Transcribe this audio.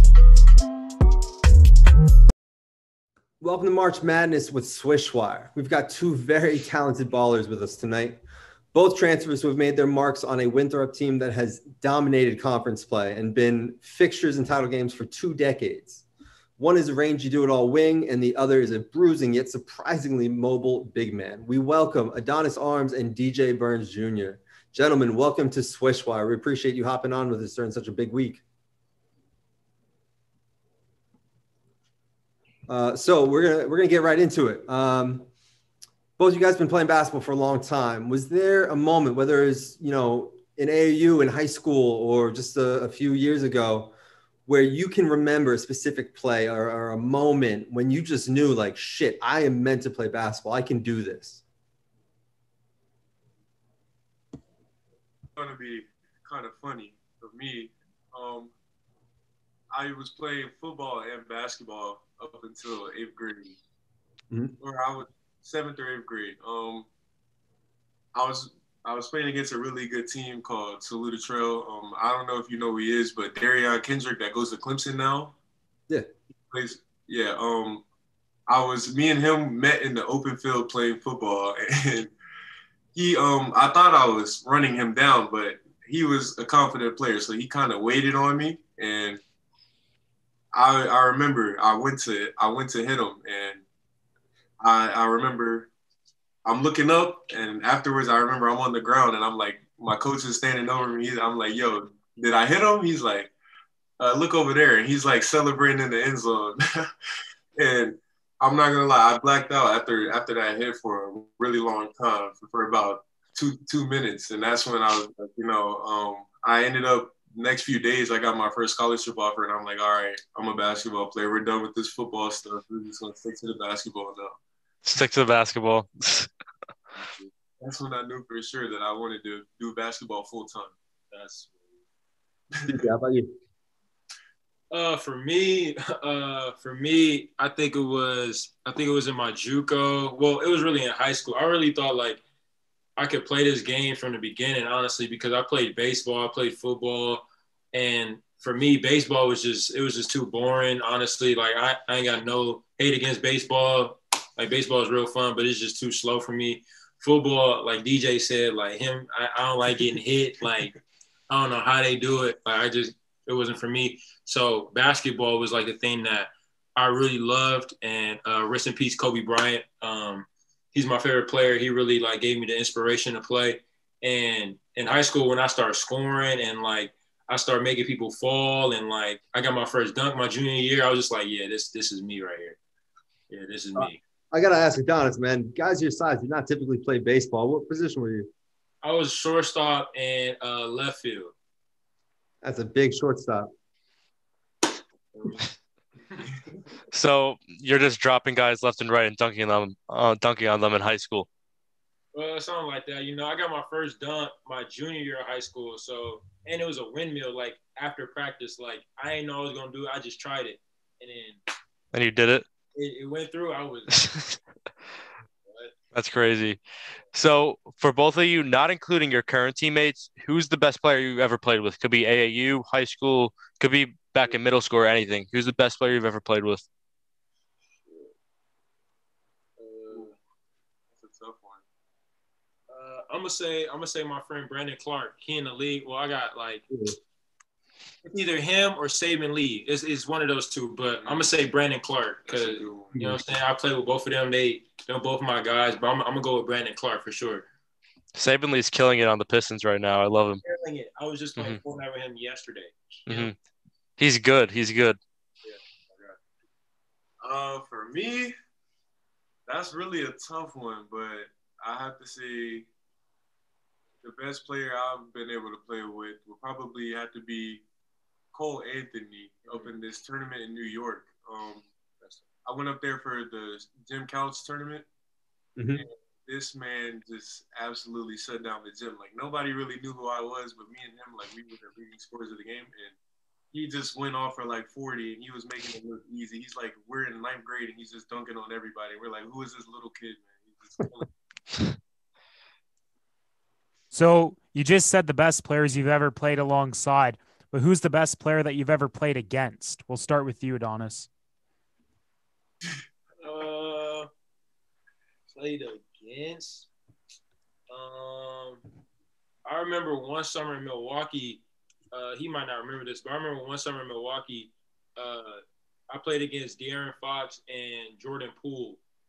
Welcome to March Madness with Swishwire. We've got two very talented ballers with us tonight. Both transfers who have made their marks on a Winthrop team that has dominated conference play and been fixtures in title games for two decades. One is a rangy do it all wing, and the other is a bruising yet surprisingly mobile big man. We welcome Adonis Arms and DJ Burns Jr. Gentlemen, welcome to Swishwire. We appreciate you hopping on with us during such a big week. Uh, so we're gonna we're gonna get right into it. Um, both you guys have been playing basketball for a long time. Was there a moment, whether it was you know in AAU in high school or just a, a few years ago, where you can remember a specific play or, or, a moment when you just knew like shit, I am meant to play basketball. I can do this. Going to be kind of funny for me. Um, I was playing football and basketball up until eighth grade, mm-hmm. or I was seventh or eighth grade. Um, I was I was playing against a really good team called Saluda Trail. Um, I don't know if you know who he is, but Derion Kendrick that goes to Clemson now. Yeah. Plays, yeah. Um, I was me and him met in the open field playing football, and he um I thought I was running him down, but he was a confident player, so he kind of waited on me, and I I remember I went to I went to hit him and I I remember I'm looking up and afterwards I remember I'm on the ground and I'm like my coach is standing over me. I'm like, yo, did I hit him? He's like, uh, look over there. And he's like celebrating in the end zone. and I'm not gonna lie, I blacked out after after that hit for a really long time, for, about two two minutes. And that's when I was you know, um, I ended up next few days, I got my first scholarship offer, and I'm like, all right, I'm a basketball player. We're done with this football stuff. We're just gonna stick to the basketball now. Stick to the basketball. That's when I knew for sure that I wanted to do basketball full time. That's. yeah, how about you? Uh, for me, uh, for me, I think it was, I think it was in my JUCO. Well, it was really in high school. I really thought like I could play this game from the beginning, honestly, because I played baseball, I played football, and for me, baseball was just it was just too boring. Honestly, like I, I ain't got no hate against baseball. Like baseball is real fun, but it's just too slow for me. Football, like DJ said, like him, I, I don't like getting hit. Like I don't know how they do it. Like I just it wasn't for me. So basketball was like the thing that I really loved. And uh, rest in peace, Kobe Bryant. Um, he's my favorite player. He really like gave me the inspiration to play. And in high school, when I started scoring and like I started making people fall, and like I got my first dunk my junior year, I was just like, yeah, this this is me right here. Yeah, this is me. I gotta ask Adonis, man. Guys your size do not typically play baseball. What position were you? I was shortstop and uh, left field. That's a big shortstop. So you're just dropping guys left and right and dunking on them, uh, dunking on them in high school. Well, something like that. You know, I got my first dunk my junior year of high school. So, and it was a windmill. Like after practice, like I didn't know I was gonna do it. I just tried it, and then. And you did it. It, it went through. I was. That's crazy. So, for both of you, not including your current teammates, who's the best player you've ever played with? Could be AAU, high school, could be back in middle school or anything. Who's the best player you've ever played with? Uh, that's a tough one. Uh, I'm gonna say I'm gonna say my friend Brandon Clarke. He in the league. Well, I got like mm-hmm. It's either him or Saben Lee. It's, it's one of those two. But I'm gonna say Brandon Clarke because you know what I'm saying. I play with both of them. They they're both my guys. But I'm, I'm gonna go with Brandon Clarke for sure. Saben Lee's killing it on the Pistons right now. I love him. Killing it. I was just playing mm-hmm. with him yesterday. Mm-hmm. He's good. He's good. Yeah. Uh, for me, that's really a tough one, but I have to say the best player I've been able to play with will probably have to be Cole Anthony up in this tournament in New York. Um, I went up there for the Jim Couch tournament. Mm-hmm. this man just absolutely shut down the gym. Like nobody really knew who I was, but me and him, like we were the leading scorers of the game, and he just went off for like 40, and he was making it look easy. He's like, we're in ninth grade, and he's just dunking on everybody. We're like, who is this little kid, man? So you just said the best players you've ever played alongside, but who's the best player that you've ever played against? We'll start with you, Adonis. Uh, played against. Um, I remember one summer in Milwaukee. Uh, he might not remember this, but I remember one summer in Milwaukee. Uh, I played against De'Aaron Fox and Jordan Poole.